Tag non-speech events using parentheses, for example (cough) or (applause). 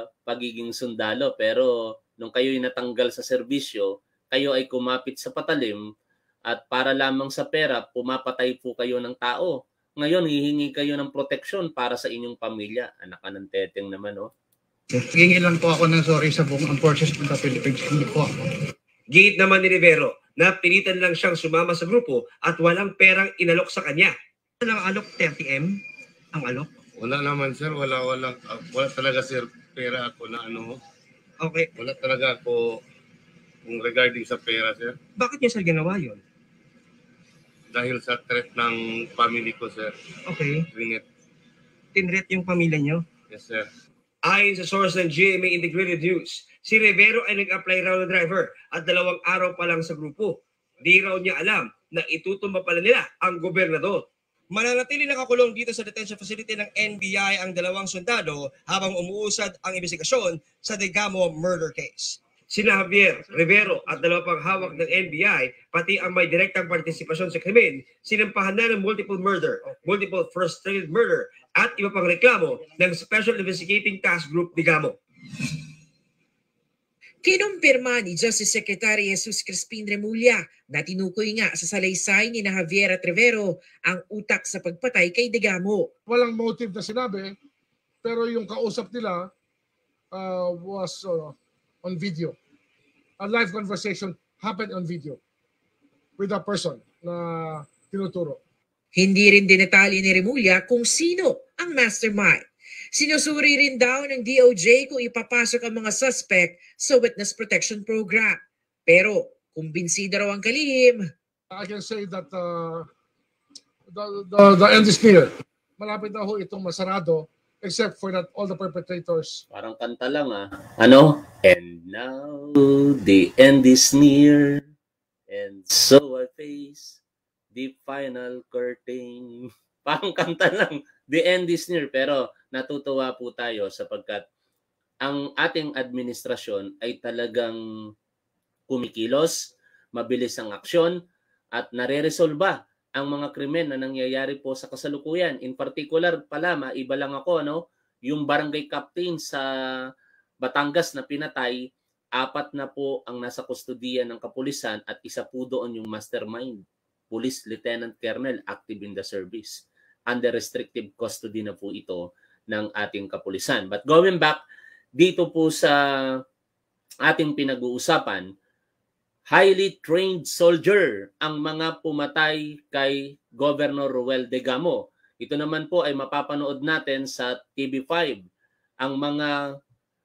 pagiging sundalo. Pero nung kayo'y natanggal sa serbisyo, kayo ay kumapit sa patalim at para lamang sa pera, pumapatay po kayo ng tao. Ngayon, hihingi kayo ng proteksyon para sa inyong pamilya. Anak ka ng teteng naman, oh. Hingi lang po ako ng sorry sa buong forces ng Philippines. Hindi po ako. Gate naman ni Rivero na pilitan lang siyang sumama sa grupo at walang perang inalok sa kanya. Walang alok 30M ang alok? Wala naman sir, wala wala wala talaga sir pera ako na ano. Okay. Wala talaga ako kung regarding sa pera sir. Bakit niya sir ginawa 'yon? Dahil sa threat ng family ko sir. Okay. Rinit. Tinret yung pamilya niyo? Yes sir. Ayon sa source ng GMA Integrated News, si Rivero ay nag-apply raw na driver at dalawang araw pa lang sa grupo. Di raw niya alam na itutumba pala nila ang gobernador. Mananatili nakakulong dito sa detention facility ng NBI ang dalawang sundalo habang umuusad ang investigasyon sa Degamo murder case. Sina Javier Rivero at dalawa pang hawak ng NBI, pati ang may direktang partisipasyon sa krimen, sinampahan na ng multiple murder, multiple frustrated murder, at iba pang reklamo ng Special Investigating Task Group Digamo. Kinumpirma ni Justice Secretary Jesus Crispin Remulla na tinukoy nga sa salaysay ni na Javier at Rivero ang utak sa pagpatay kay Degamo. Walang motive na sinabi, pero yung kausap nila uh, was uh, on video. A live conversation happened on video with a person na tinuturo. Hindi rin dinatali ni Remulla kung sino ang mastermind. Sinusuri rin daw ng DOJ kung ipapasok ang mga suspect sa Witness Protection Program. Pero kumbinsido raw ang kalihim, I can say that uh, the, the, the end is near. Malapit na ho itong masarado except for that all the perpetrators Parang kanta lang ah. Ano? And now the end is near. And so I face the final curtain. (laughs) Parang kanta lang. The end is near. Pero natutuwa po tayo sapagkat ang ating administrasyon ay talagang kumikilos, mabilis ang aksyon, at nare-resolba ang mga krimen na nangyayari po sa kasalukuyan. In particular pala, maiba lang ako, no? yung barangay captain sa Batangas na pinatay, apat na po ang nasa kustodiya ng kapulisan at isa po doon yung mastermind, Police Lieutenant Colonel active in the service. Under restrictive custody na po ito ng ating kapulisan. But going back dito po sa ating pinag-uusapan, highly trained soldier ang mga pumatay kay Governor Ruel de Gamo. Ito naman po ay mapapanood natin sa TV5 ang mga